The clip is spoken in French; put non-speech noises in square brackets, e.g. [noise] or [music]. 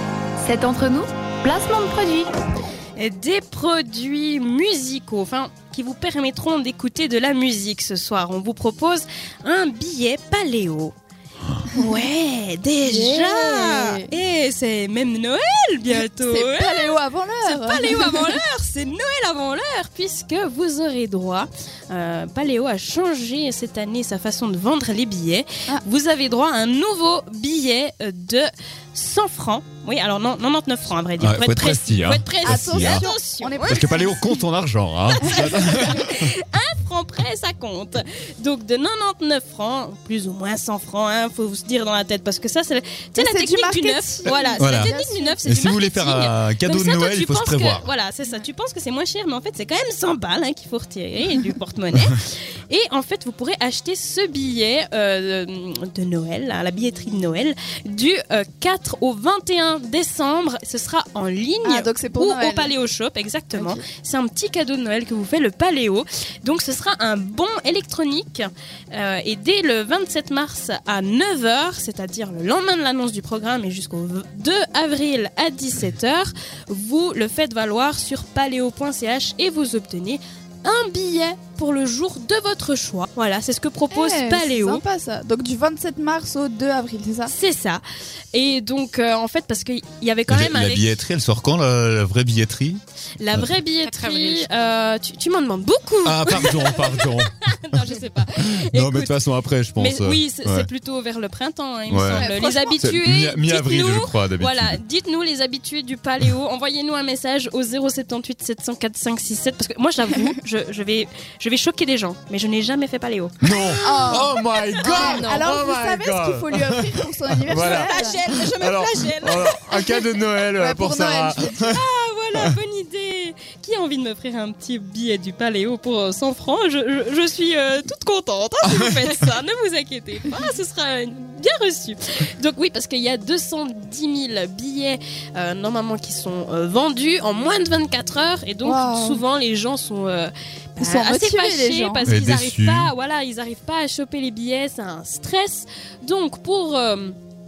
C'est entre nous, placement de produit. des produits musicaux, enfin qui vous permettront d'écouter de la musique ce soir. On vous propose un billet [gasps] paléo. Ouais, déjà. Et c'est même Noël bientôt. C'est hein. paléo avant l'heure. C'est paléo avant l'heure, c'est Noël avant l'heure, puisque vous aurez droit. Euh, paléo a changé cette année sa façon de vendre les billets. Ah. Vous avez droit à un nouveau billet euh, de 100 francs. Oui, alors non, 99 francs à vrai dire. Ouais, faut être précis, hein. Faut être précis. Précis, hein. Attention, On est Parce que Paléo compte ton argent. [laughs] Hein. francs près, ça compte. Donc de 99 francs, plus ou moins 100 francs, hein, faut se dire dans la tête, parce que ça, c'est le- tu sais, Mais la c'est du technique du, marketing. neuf. Voilà, c'est Voilà. la technique du neuf, c'est Et du si vous voulez faire marketing. un Comme cadeau ça, de toi, Noël, tu il faut se penses que- prévoir. voilà, c'est ça. Tu penses que c'est moins cher, mais en fait, c'est quand même 100 balles hein, qu'il faut retirer du porte-monnaie. [laughs] Et en fait, vous pourrez acheter ce billet euh, de Noël, à la billetterie de Noël, du euh, 4 au 21 décembre. Ce sera en ligne. Ah, donc c'est pour ou Noël. au Paléo Shop, exactement. Ok. C'est un petit cadeau de Noël que vous fait le Paléo. Donc ce sera un bon électronique. Euh, et dès le 27 mars à 9h, c'est-à-dire le lendemain de l'annonce du programme et jusqu'au v- 2 avril à 17h, vous le faites valoir sur paléo.ch et vous obtenez un billet pour le jour de votre choix. Voilà, c'est ce que propose Eh, Paléo. C'est sympa ça. Donc du 27 mars au 2 avril, c'est ça C'est ça. Et donc, euh, en fait, parce qu'il y avait quand La, même la un ex- billetterie, elle sort quand la, la vraie billetterie la vraie avril, billetterie, je euh, tu, tu m'en demandes beaucoup. Ah, [laughs] pardon, pardon. [laughs] non, je sais pas. [laughs] non, mais de Écoute, toute façon, après, je pense. euh, mais oui, c'est ouais. c'est plutôt vers le printemps, hein, il me Ouais. Ouais, semble. Les franchement, C'est habitués, mi- mi-avril, dites-nous- je crois, d'habitude. Voilà, dites-nous les habitués du [laughs] paléo, envoyez-nous un message au 078 704 567 parce que moi j'avoue, je, je vais je vais choquer les gens, mais je n'ai jamais fait paléo. Non Oh. Oh my god Alors Oh vous my savez ce God. qu'il faut lui offrir pour son anniversaire Voilà. je Alors, alors, un cadeau de Noël euh, Ouais, pour, pour Sarah. Noël, Ah [laughs] voilà, bonne idée. Qui a envie de m'offrir un petit billet du paléo pour euh, 100 francs je, je- je suis euh, toute contente hein, [laughs] si vous faites ça, ne vous inquiétez pas, ce sera euh, bien reçu. Donc oui, parce qu'il y a 210 000 billets euh, normalement qui sont euh, vendus en moins de 24 heures et donc Wow. souvent les gens sont, euh, Ils sont assez motivés, fâchés les gens. parce Et qu'ils n'arrivent déçus. pas, voilà, ils arrivent pas à choper les billets, c'est un stress. Donc pour euh,